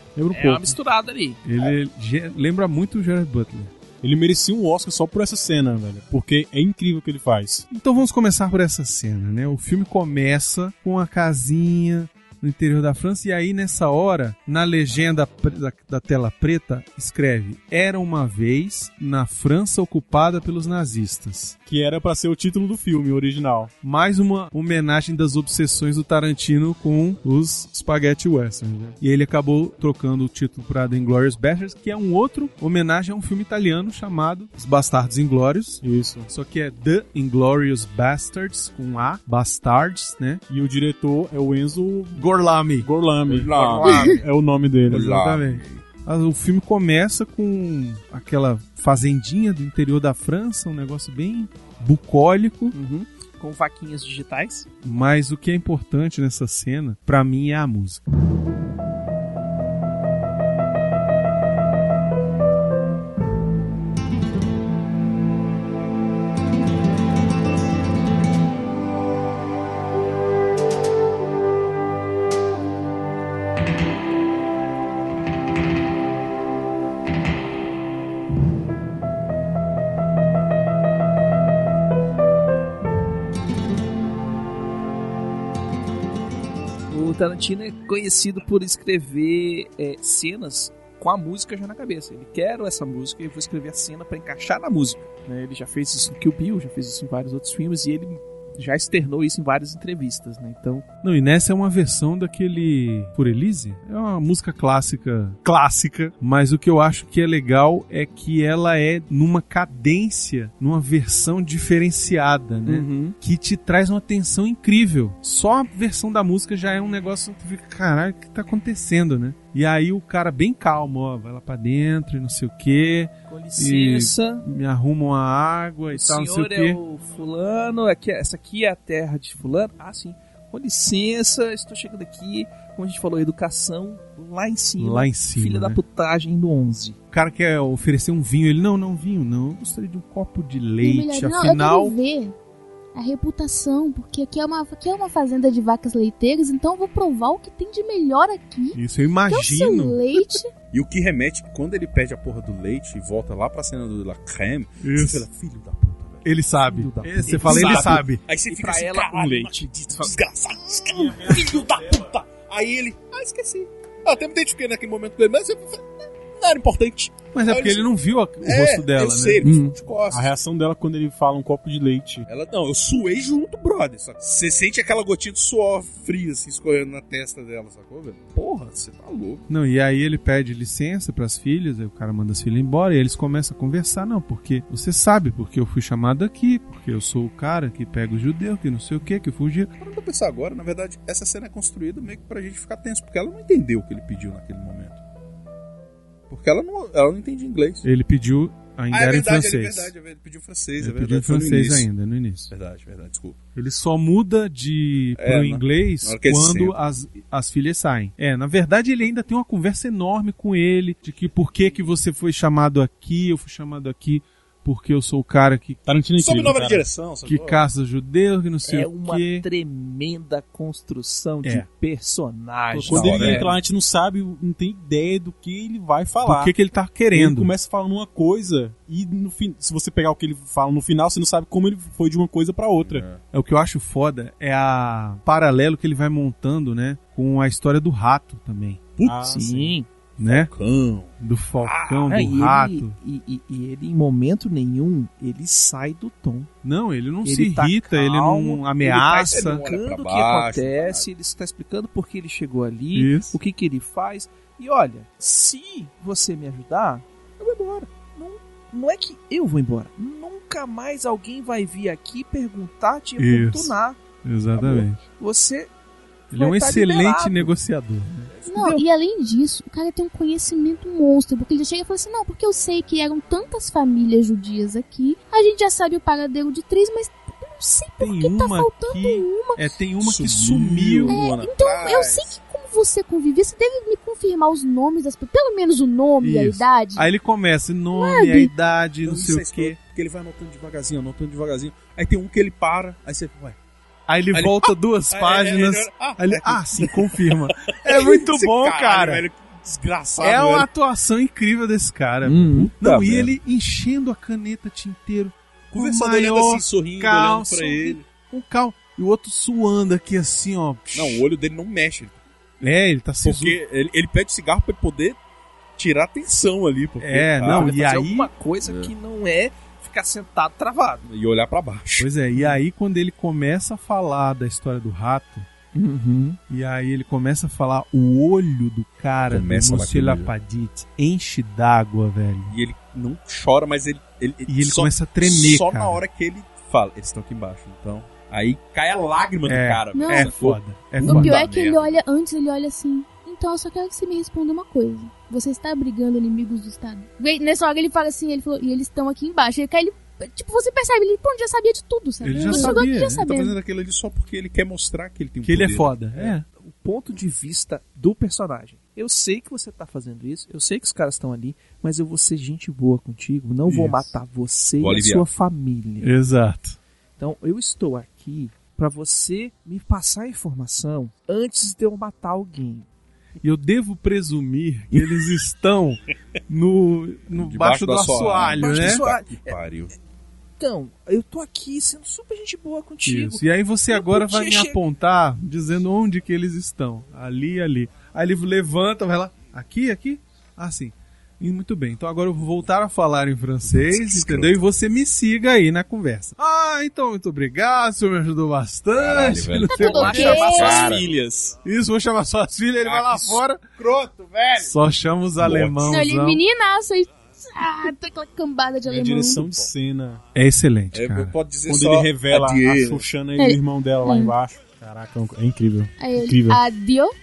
Lembra um É uma pouco. misturada ali. Ele ge- lembra muito o Gerard Butler. Ele merecia um Oscar só por essa cena, velho. Porque é incrível o que ele faz. Então vamos começar por essa cena, né? O filme começa com a casinha no interior da França e aí nessa hora, na legenda pre- da, da tela preta, escreve: Era uma vez na França ocupada pelos nazistas. Que era pra ser o título do filme original. Mais uma homenagem das obsessões do Tarantino com os Spaghetti Westerns. né? E ele acabou trocando o título para The Inglourious Basterds, que é um outro homenagem a um filme italiano chamado Os Bastardos Inglórios. Isso. Só que é The Inglorious Bastards, com A, Bastards, né? E o diretor é o Enzo Gorlami. Gorlami. Gorlami. É o nome dele. Gorlami. Exatamente. Ah, O filme começa com aquela fazendinha do interior da França, um negócio bem bucólico. Uhum. Com vaquinhas digitais. Mas o que é importante nessa cena, pra mim, é a música. O Tarantino é conhecido por escrever é, cenas com a música já na cabeça. Ele quero essa música e eu vou escrever a cena pra encaixar na música. né? Ele já fez isso em Kill Bill, já fez isso em vários outros filmes e ele já externou isso em várias entrevistas, né? Então, Não, e nessa é uma versão daquele Por Elise. É uma música clássica, clássica, mas o que eu acho que é legal é que ela é numa cadência, numa versão diferenciada, né? Que te traz uma tensão incrível. Só a versão da música já é um negócio que tu fica, caralho, o que tá acontecendo, né? E aí o cara bem calmo, ó, vai lá pra dentro e não sei o quê, com licença, me arruma uma água e o tal, não sei o senhor quê. é o fulano, aqui, essa aqui é a terra de fulano. Ah, sim. Com licença, estou chegando aqui, como a gente falou, educação lá em cima. Lá em cima. Filha da né? putagem do 11. O cara quer oferecer um vinho, ele, não, não, vinho, não. Eu gostaria de um copo de E o leite. melhor, não, Afinal, eu quero ver a reputação, porque aqui é uma, aqui é uma fazenda de vacas leiteiras, então eu vou provar o que tem de melhor aqui. Isso eu Que é o seu imagino. leite. E o que remete, quando ele pede a porra do leite e volta lá pra cena do La Creme, você fala, filho da puta, velho. Ele sabe. Filho da É, Você fala, ele sabe. Aí você fica pra assim, ela, um caralho, leite. não acredito, desgraçado, desgraçado, filho da puta. Aí ele, ah, esqueci. Ah, até me identifiquei naquele momento dele, mas eu- não era importante. Mas é porque ele não viu a- o É, rosto dela, eu sei, né? ele ficou Hum. de costas. A reação dela quando ele fala um copo de leite. Ela, não, eu suei junto, brother. saca? Você sente aquela gotinha de suor fria, assim, escorrendo na testa dela, sacou, velho? Porra, você tá louco. Não, e aí ele pede licença pras filhas, aí o cara manda as filhas embora e eles começam a conversar, não, porque você sabe porque eu fui chamado aqui, porque eu sou o cara que pega o judeu, que não sei o que, que fugiu. Parando pra pensar agora, na verdade, essa cena é construída meio que pra gente ficar tenso, porque ela não entendeu o que ele pediu naquele momento. Porque ela não, ela não entende inglês. Ele pediu, ainda Ah, é era em verdade, é francês. verdade, é verdade. Pediu francês, Ele é pediu em verdade. foi no francês início. ainda, no início. Verdade, verdade, desculpa. Ele só muda de É, pro na- inglês na hora que ele quando senta. as, as filhas saem. É, na verdade ele ainda tem uma conversa enorme com ele de que por que que você foi chamado aqui, eu fui chamado aqui porque eu sou o cara que, Tarantino é Sob incrível, nova cara. direção, que sacou? caça judeus, que não sei É o uma quê. tremenda construção de É. personagem. Quando Não, ele né? entra lá, a gente não sabe, não tem ideia do que ele vai falar. Por que que ele tá Ele querendo? começa falando uma coisa e no fim, se você pegar o que ele fala no final, você não sabe como ele foi de uma coisa pra outra. É o que eu acho foda é a paralelo que ele vai montando, né, com a história do rato também, Ah, Sim. né? Cão. Do falcão, Ah, e do ele- É um rato. e, e- e ele, em momento nenhum, ele sai do tom. Não, ele não Ele se tá irrita, ele calmo, não Ele ameaça. tá Olha explicando o pra que baixo, acontece, ele está explicando por que ele chegou ali, Isso. o que, que ele faz. E olha, se você me ajudar, eu vou embora. Não, não é que eu vou embora. Nunca mais alguém vai vir aqui perguntar, te Isso. importunar. Exatamente. Você Ele é um Vai tá excelente liberado. negociador. Não, e além disso, o cara tem um conhecimento monstro, porque ele já chega e fala assim, não, porque eu sei que eram tantas famílias judias aqui, a gente já sabe o paradeiro de três, mas eu não sei por Tem que tá uma faltando que- uma. É, tem uma que Sumiu, sumiu. Luana. Então, eu sei que como você convivia, você deve me confirmar os nomes das pessoas, pelo menos o nome e a Isso. idade. Aí ele começa, nome, a Sabe? idade, não Não sei o que. quê. é Porque ele vai anotando devagarzinho, anotando devagarzinho. Aí tem um que ele para, aí você. Ué. Aí ele Aí ele- volta duas Aí- páginas. aí ele olha, ah, Aí ele, é aqui. ah, sim, confirma. É muito Esse bom, caralho, cara. velho, que desgraçado. É uma velho. atuação incrível desse cara. Hum. Não, Tá e vendo? ele enchendo a caneta tinteiro. com Conversando maior- olhando assim, sorrindo, calça. olhando pra ele. com calma. E o outro suando aqui assim, ó. Não, o olho dele não mexe. É, ele tá se zoando. Porque ele, ele pede cigarro pra ele poder tirar a tensão ali. porque- É, não, tá vai e fazer aí. alguma coisa que não é ficar sentado travado. E olhar pra baixo. Pois é, e aí quando ele começa a falar da história do rato, E aí ele começa a falar o olho do cara Começa do a Monsieur lacrimejar. Lapadite enche d'água, velho. E ele não chora, mas ele. ele, E ele só, começa a tremer, Só cara. na hora que ele fala, eles estão aqui embaixo, então. Aí cai a lágrima É. do cara. Não. É velho. foda. É O foda. pior é Puta que ele merda. olha, antes ele olha assim. Então eu só quero que você me responda uma coisa. Você está brigando inimigos do Estado? Bem, Nessa hora ele fala assim, ele falou, e eles estão aqui embaixo. Ele cai, ele, tipo, você percebe, ele pronto, já sabia de tudo, sabe? Ele chegou já aqui sabia, já né? Ele tá sabendo. fazendo aquilo ali só porque ele quer mostrar que ele tem um Que ele é poder. foda. É. o ponto de vista do personagem. Eu sei que você tá fazendo isso, eu sei que os caras estão ali, mas eu vou ser gente boa contigo, não vou Isso. matar você Vou e a aliviar. sua família. Exato. Então eu estou aqui pra você me passar informação antes de eu matar alguém. E eu devo presumir que eles estão no, no Debaixo baixo do da assoalho, assoalho. né? Debaixo Puta que pariu. Então, eu tô aqui sendo super gente boa contigo. Isso. E aí você agora podia vai me chegar- apontar dizendo onde que eles estão. Ali, ali. Aí ele levanta, vai lá. Aqui, aqui? Ah, sim. E muito bem. Então agora eu vou voltar a falar em francês, Escroto. entendeu? E você me siga aí na conversa. Ah, então muito obrigado, o senhor me ajudou bastante. Caralho, velho. não sei o Tá tudo quê. Vai chamar Cara. suas é filhas. Isso, vou chamar suas filhas, ele vai lá fora. Croto, velho. Só chama os alemãos. Não, ele, é meninaço, aí, ah, tá aquela cambada de A alemão. direção de cena. É excelente, É, eu cara. posso dizer Quando só ele revela adieu. a Xoxana e o É. irmão dela lá É. embaixo. Caraca, é incrível. Aí ele, Incrível. adio.